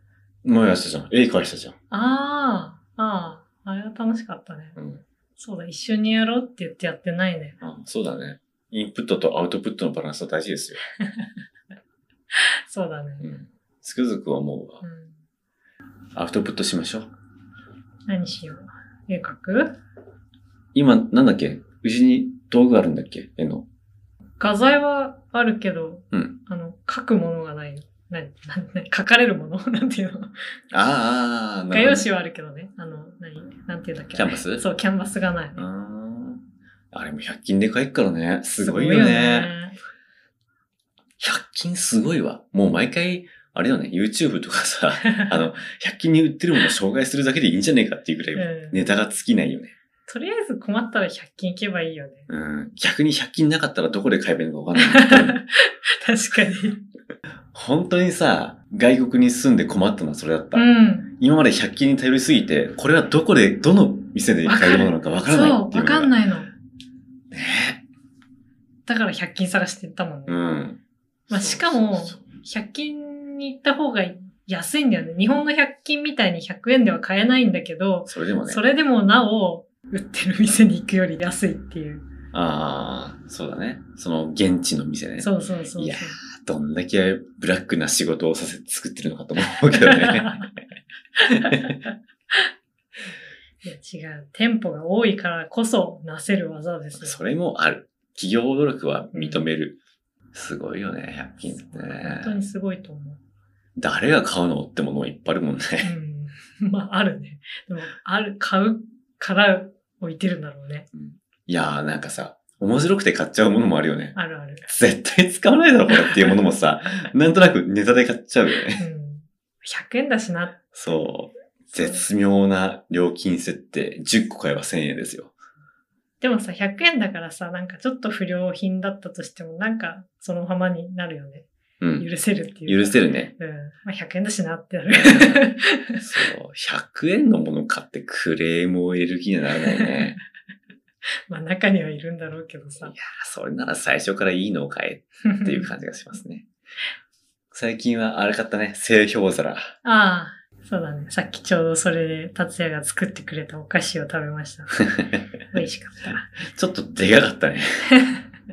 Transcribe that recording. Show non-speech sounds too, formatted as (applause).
前やしたじゃん。絵描いてたじゃん。ああ、ああ、あれは楽しかったね。うん。そうだ、一緒にやろうって言ってやってないね。あそうだね。インプットとアウトプットのバランスは大事ですよ。そうだね。うん。つくづく思うわう。ん。アウトプットしましょう。何しよう。絵描く今、なんだっけうちに道具あるんだっけ絵の。画材はあるけど、うんあの、描くものがないの。な、な、な、書かれるもの (laughs) なんていうのあーあー、画用紙は。はあるけどね。あの、何なんていうんだっけキャンバスそう、キャンバスがない。うーんあれも100均で買えっからね。すごいよね。100均すごいわ。もう毎回、あれよね、YouTube とかさ、 (laughs) すごいよね。あの、100均に売ってるものを紹介するだけでいいんじゃねえかっていうくらい、うんネタが尽きないよね。とりあえず困ったら100均行けばいいよね。 (laughs) うん。逆に100均なかったらどこで買えばいいのかわかんない。 (laughs) 確かに。本当にさ、外国に住んで困ったのはそれだった。うん。今まで100均に頼りすぎて、これはどこで、どの店で買えるものなのかわからないそってう、いうのが。わかんないの。ねだから100均探してったもんね。うん。まあしかもそうそうそう100均に行った方が安いんだよね。日本の100均みたいに100円では買えないんだけど、それでもねそ。れでもなお、売ってる店に行くより安いっていう。ああ、そうだね。その現地の店ね。そうそうそうそう。い (laughs) やどんだけブラックな仕事をさせ、作ってるのかと思うけど (laughs) ね。いや違う。店舗が多いからこそなせる技ですよ。それもある。企業努力は認める。すごいよね、100均って本当にね。すごいと思う。誰が買うのってものいっぱいあるもんね。 (laughs) うん。 (laughs) まあ、あるね。でも、ある、買うから置いてるんだろうね。いやーなんかさ、面白くて買っちゃうものもあるよね。あるある。絶対使わないだろ、これっていうものもさ、なんとなくネタで買っちゃうよね。うん。100円だしな。そう。絶妙な料金設定。10個買えば1000円ですよ。でもさ、100円だからさ、なんかちょっと不良品だったとしても、なんかそのままになるよね。うん。許せるっていう。許せる (laughs) ね。うん。まあ、100円だしなってなる。 (laughs) そう。100円のもの買ってクレームを入れる気にはならないね。 (laughs) まあ、中にはいるんだろうけどさ。それなら最初からいいのを買えっていう感じがしますね。最近はあれ買ったね、製氷皿。 (laughs) ああ、そうだね。さっきちょうどそれで、達也が作ってくれたお菓子を食べま (laughs) した。美味しかった。ちょっとでかかった (laughs) ね。